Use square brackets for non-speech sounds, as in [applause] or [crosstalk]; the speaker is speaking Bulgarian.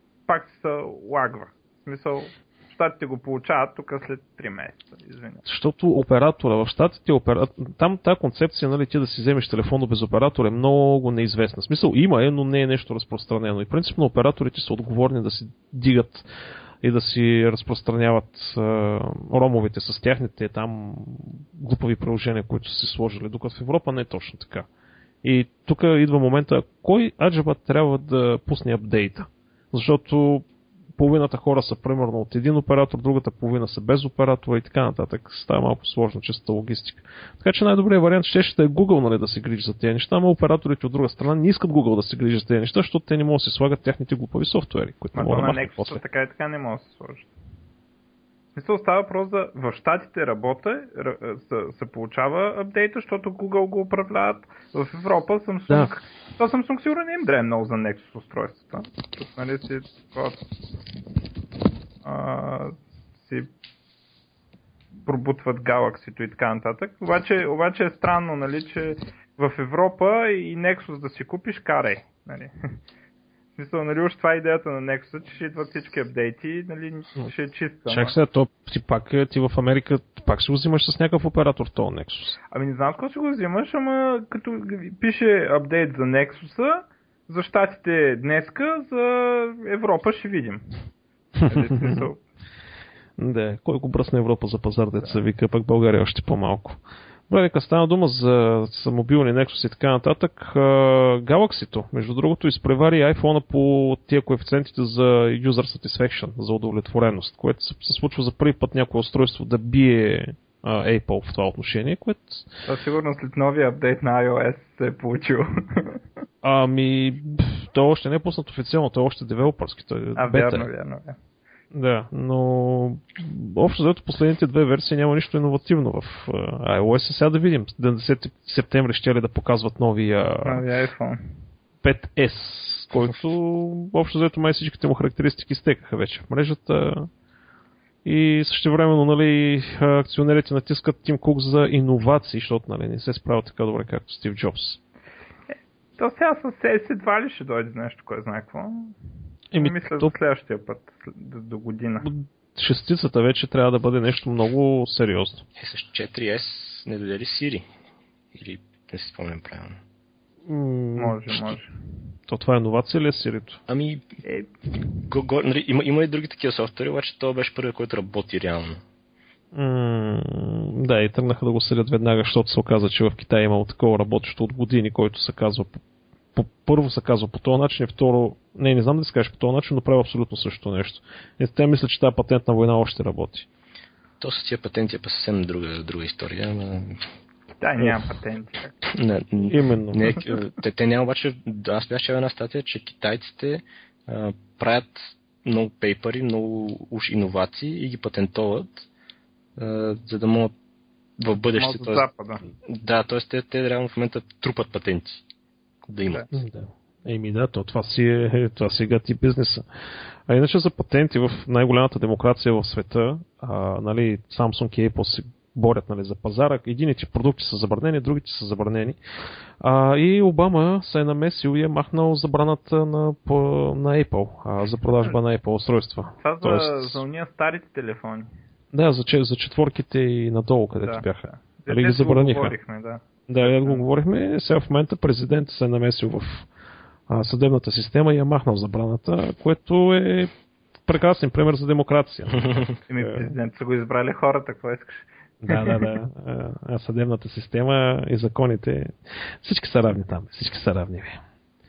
пак се лагва. В смисъл, щатите го получават тук след 3 месеца. Извиня. Защото оператора в щатите, опера... там тази концепция, нали, ти да си вземеш телефона без оператор е много неизвестна. В смисъл има е, но не е нещо разпространено. И принципно операторите са отговорни да си дигат и да си разпространяват а, ромовете с тяхните там глупави приложения, които са си сложили, докато в Европа не е точно така. И тук идва момента, кой аджаба трябва да пусне апдейта? Защото половината хора са примерно от един оператор, другата половина са без оператора и така нататък. Става малко сложно, чиста логистика. Така че най-добрият вариант ще, ще е Google нали, да се грижи за тези неща, но операторите от друга страна не искат Google да се грижи за тези неща, защото те не могат да си слагат тяхните глупави софтуери, които могат да на махнат после. Така и така не може да се сложи. Мисля, става въпрос за в щатите работа, се, се получава апдейта, защото Google го управляват. В Европа Samsung... Да. Това Samsung сигурно не им дрее много за Nexus устройствата. Нали си, това, а, си пробутват Galaxy и така нататък. Обаче, обаче е странно, нали, че в Европа и Nexus да си купиш, карай. Нали. [laughs] В смисъл, нали, уж това е идеята на Nexus, че ще идват всички апдейти, нали, ще е чиста. Чак сега, то ти пак, ти в Америка пак ще го взимаш с някакъв оператор, то Nexus. Ами не знам какво ще го взимаш, ама като пише апдейт за Nexus, за щатите днеска, за Европа ще видим. Нали, [laughs] да, колко бръсна Европа за пазар, деца да. вика, пък България още по-малко. Добре, нека стана дума за, за мобилни Nexus и така нататък. Galaxy-то, между другото, изпревари iPhone по тия коефициентите за user satisfaction, за удовлетвореност, което се, се случва за първи път някое устройство да бие Apple в това отношение, което... Това сигурно след новия апдейт на iOS се е получил. Ами, то още не е пуснат официално, то е още девелопърски. Той е а, бета. вярно, вярно. вярно. Да, но общо заето последните две версии няма нищо иновативно в iOS. Сега да видим, 10 септември ще ли да показват новия Нови iPhone 5S, който общо заето май всичките му характеристики стекаха вече в мрежата. И също времено, нали, акционерите натискат Тим Кук за иновации, защото нали, не се справят така добре, както Стив Джобс. Е, то сега с CS едва ли ще дойде нещо, кой знае какво. Еми, Мисля то... за следващия път, до, до година. Шестицата вече трябва да бъде нещо много сериозно. Е, с 4S не даде ли Siri? Или не си спомням правилно? може, може. То това е иновация ли е Сирито? Ами, е... го, го, нали, има, има и други такива софтуери, обаче това беше първият, който работи реално. Mm, да, и тръгнаха да го селят веднага, защото се оказа, че в Китай е имало такова работещо от години, който се казва по, първо се казва по този начин и второ, не, не знам да се кажеш по този начин, но прави абсолютно същото нещо. И те мисля, че тази патентна война още работи. То с тия патенти е по съвсем друга, друга история, ама... Да, няма патенти. Не, Именно. Не, те, те няма обаче, аз бях една статия, че китайците а, правят много пейпери, много уж иновации и ги патентоват, а, за да могат в бъдеще. Тоест, запада. Да, т.е. те, те реално в момента трупат патенти да имат. Да. Еми да, то, това си е, това си е гати бизнеса. А иначе за патенти в най-голямата демокрация в света, а, нали, Samsung и Apple се борят нали, за пазара. Едините продукти са забранени, другите са забранени. А, и Обама се е намесил и е махнал забраната на, по, на Apple, а, за продажба на Apple устройства. Това Тоест... за, за уния старите телефони. Да, за, за четворките и надолу, където да, бяха. Нали ги забраниха. Да. Да, го говорихме. Сега в момента президент се е намесил в а, съдебната система и е махнал забраната, което е прекрасен пример за демокрация. [laughs] Еми, президент са го избрали хората, какво искаш? Да, да, да. А, съдебната система и законите, всички са равни там, всички са равни.